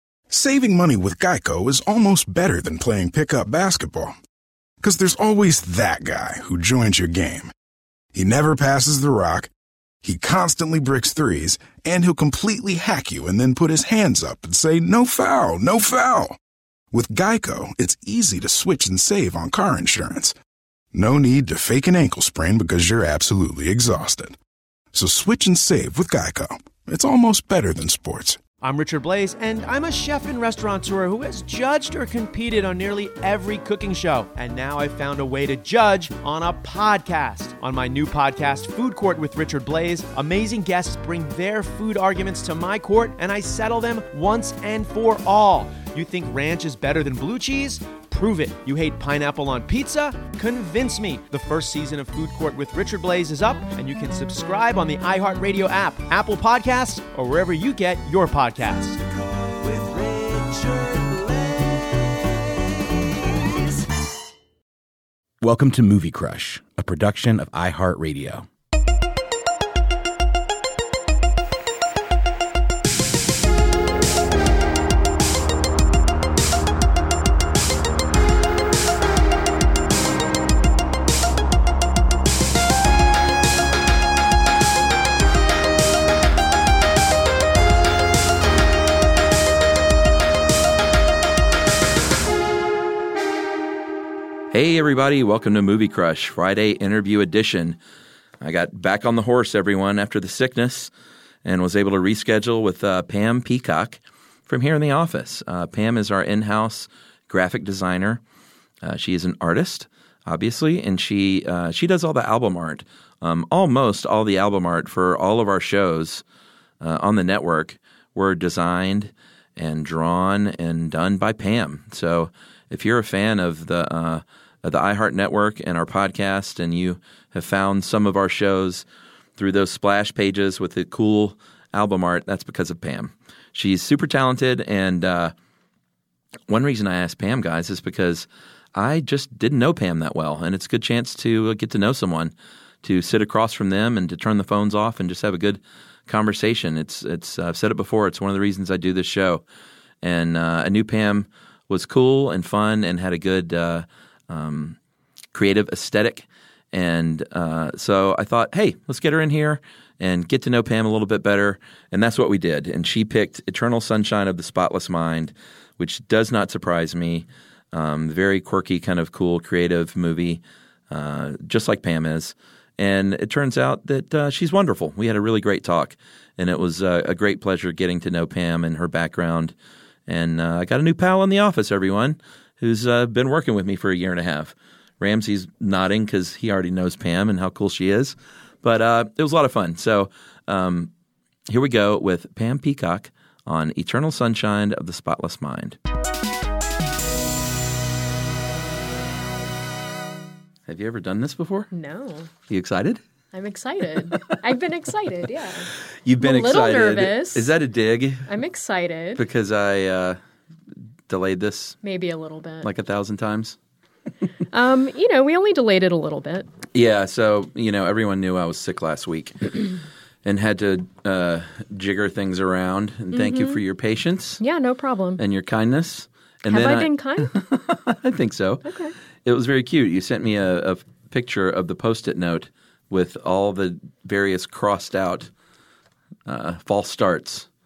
saving money with Geico is almost better than playing pickup basketball. Because there's always that guy who joins your game. He never passes the rock, he constantly bricks threes, and he'll completely hack you and then put his hands up and say, No foul, no foul. With Geico, it's easy to switch and save on car insurance. No need to fake an ankle sprain because you're absolutely exhausted. So switch and save with Geico. It's almost better than sports. I'm Richard Blaze, and I'm a chef and restaurateur who has judged or competed on nearly every cooking show. And now I've found a way to judge on a podcast. On my new podcast, Food Court with Richard Blaze, amazing guests bring their food arguments to my court, and I settle them once and for all. You think ranch is better than blue cheese? Prove it. You hate pineapple on pizza? Convince me. The first season of Food Court with Richard Blaze is up, and you can subscribe on the iHeartRadio app, Apple Podcasts, or wherever you get your podcasts. Welcome to Movie Crush, a production of iHeartRadio. Hey, everybody, welcome to Movie Crush Friday interview edition. I got back on the horse, everyone, after the sickness and was able to reschedule with uh, Pam Peacock from here in the office. Uh, Pam is our in house graphic designer. Uh, she is an artist, obviously, and she, uh, she does all the album art, um, almost all the album art for all of our shows uh, on the network were designed and drawn and done by Pam. So if you're a fan of the uh, of the iHeart Network and our podcast, and you have found some of our shows through those splash pages with the cool album art, that's because of Pam. She's super talented, and uh, one reason I asked Pam, guys, is because I just didn't know Pam that well, and it's a good chance to uh, get to know someone, to sit across from them, and to turn the phones off and just have a good conversation. It's it's uh, I've said it before. It's one of the reasons I do this show, and uh, I knew Pam was cool and fun and had a good uh, um, creative aesthetic. And uh, so I thought, hey, let's get her in here and get to know Pam a little bit better. And that's what we did. And she picked Eternal Sunshine of the Spotless Mind, which does not surprise me. Um, very quirky, kind of cool, creative movie, uh, just like Pam is. And it turns out that uh, she's wonderful. We had a really great talk, and it was uh, a great pleasure getting to know Pam and her background. And uh, I got a new pal in the office, everyone, who's uh, been working with me for a year and a half. Ramsey's nodding because he already knows Pam and how cool she is. But uh, it was a lot of fun. So um, here we go with Pam Peacock on Eternal Sunshine of the Spotless Mind. Have you ever done this before? No, You excited? I'm excited. I've been excited. Yeah, You've been a little excited. nervous. Is that a dig? I'm excited. Because I uh, delayed this Maybe a little bit. like a thousand times. um, you know, we only delayed it a little bit. Yeah, so you know, everyone knew I was sick last week and had to uh, jigger things around. And thank Mm-hmm. you for your patience Yeah, no problem. and your kindness. And Have then I been kind? I think so. Okay. It was very cute. You sent me a, a picture of the post-it note with all the various crossed out uh, false starts.